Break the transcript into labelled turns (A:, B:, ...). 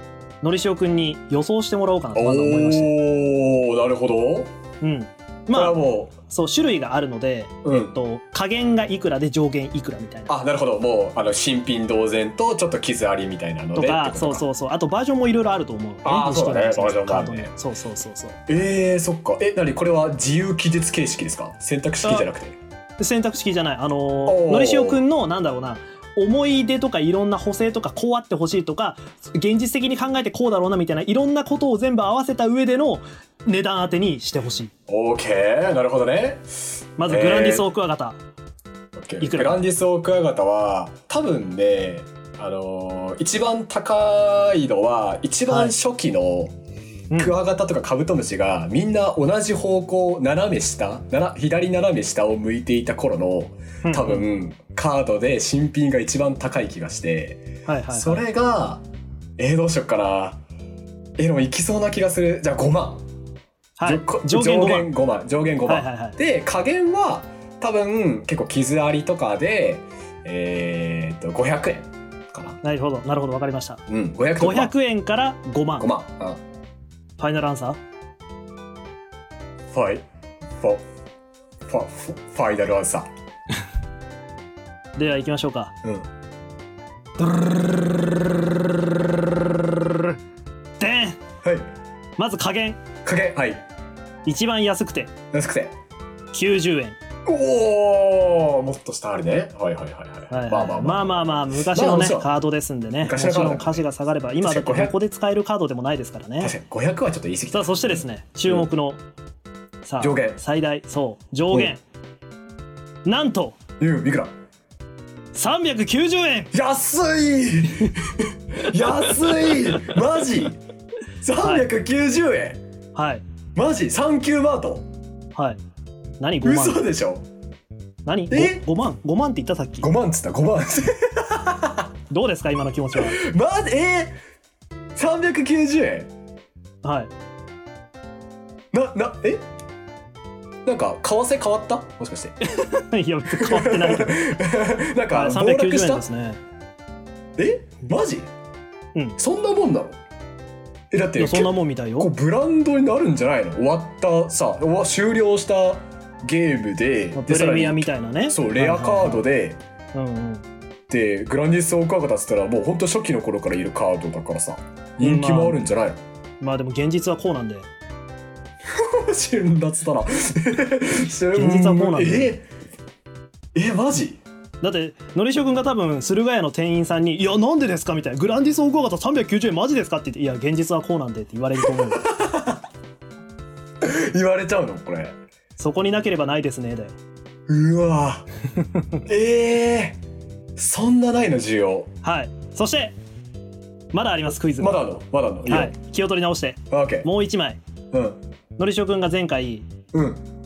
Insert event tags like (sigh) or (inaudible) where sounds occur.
A: のりしおくんに予想してもらおうかなとまず思いまし
B: おおなるほど
A: た、うん、
B: これ
A: ま
B: は
A: あ
B: も
A: そう種類があるので、
B: う、う
A: えっ
B: ん、
A: と、加減がいくらで上限いくらみたいな
B: あなるほどもうあの新品同然とちょっと傷ありみたいなの
A: と
B: で
A: かそう
B: う
A: そうそうあとバージョンもいろいろあると思うのね
B: あーそうだね
A: 虫とかカ
B: バー
A: ー
B: ジ
A: ド
B: ョンもあるね
A: ねそうそうそうそう
B: えー、そっかえなにこれは自由記述形式ですか選択式じゃなくて
A: で選択式じゃないあの
B: おー
A: ーのりしおくんのなんだろうな思い出とかいろんな補正とかこうあってほしいとか現実的に考えてこうだろうなみたいないろんなことを全部合わせた上での値段当てにしてほしい
B: オーケーなるほどね
A: まずグランディスオークワガタ、いくら
B: グランディスオークワガタは多分ねあのー一番高いのは一
A: は
B: 番
A: い
B: 初期の
A: うん
B: クワガタとかカブトムシがみんな同じ方向斜め下なら左斜め下を向いていた頃の
A: うん
B: 多分カードで新品が一番高い気がして
A: はいはい
B: それがえーどうしよっかなえーでもいきそうな気がするじゃあ5万
A: はい
B: じょこ
A: 上限5万
B: 上限5万上
A: は
B: 限5万
A: いはいはい
B: で加減は多分結構傷ありとかでえーっと500円かな
A: なるほどなるほどわかりました
B: うん500とか
A: 500円から5万
B: 5万うん
A: ファイナルアンサー
B: ファイファファファファイナルアンサ
A: では行きましょうか
B: ーうん
A: でん
B: はい
A: まず加減
B: 加減はい
A: 一番安くて
B: 安くて
A: 90円、
B: おおもっと下あるねはいはいはいはい、
A: はいはい
B: まあま
A: まあ
B: あまあ
A: まあまあ昔の
B: まあも
A: ね、
B: ちろん
A: カードですんでねも
B: 昔
A: ち
B: のカード
A: ろん価値が下がれば今だと
B: 確かに500
A: ここで使えるカードでもないですからね
B: 確かに500はちょっと言い過ぎ
A: さあそしてですね注目の、さあ
B: 上限
A: 最大そう上限、なんと
B: うんいくら
A: 390円
B: 安
A: (laughs)
B: い安いマジ390円、
A: はい
B: マジサンキューマート
A: はい何5
B: 嘘
A: 万
B: でしょ
A: 何
B: え
A: 5, 5万5万って言ったさっき
B: 5万っつった5万 (laughs)
A: どうですか今の気持ちは
B: マジえー、390円
A: はい (laughs)
B: ななえなんか為替変わったもしかして (laughs)
A: いや別に変わってないけど、
B: なん
A: は
B: か
A: い、
B: 暴落
A: 390
B: し
A: 円
B: た
A: ですね
B: えマジ
A: うん
B: そんなもんなのえだっ
A: い
B: て
A: やそんなもんみたい
B: こう
A: よ
B: ブランドになるんじゃないの終わったさ終わ終了したゲームで
A: まあ
B: で
A: プレミアみ
B: さ
A: たいな
B: ら
A: ね
B: にそうレアカード
A: で、
B: で、
A: はいはいはいうんうん、
B: でグランディスオオクワガタっつったらもうほんと初期の頃からいるカードだからさ人気もあるんじゃないの、
A: まあでも現実はこうなんで
B: (laughs) 旬だっつったら現
A: 実はこうなんだよ
B: ええマジ
A: だってのりしおくんが多分駿河屋の店員さんに「いやなんでですか?」みたいな「グランディスオークワガタ390円マジですか?」って言って「いや現実はこうなんで」って言われると思うよ (laughs)
B: 言われちゃうのこれ
A: そこになければないですねだよ
B: う
A: (laughs)
B: わえー、そんなないの需要
A: はいそしてまだありますクイズ
B: まだあんのまだあんのいいよ、
A: はい、気を取り直して
B: オッケ
A: もう一枚
B: ーうん
A: のりしおくんが前回
B: うん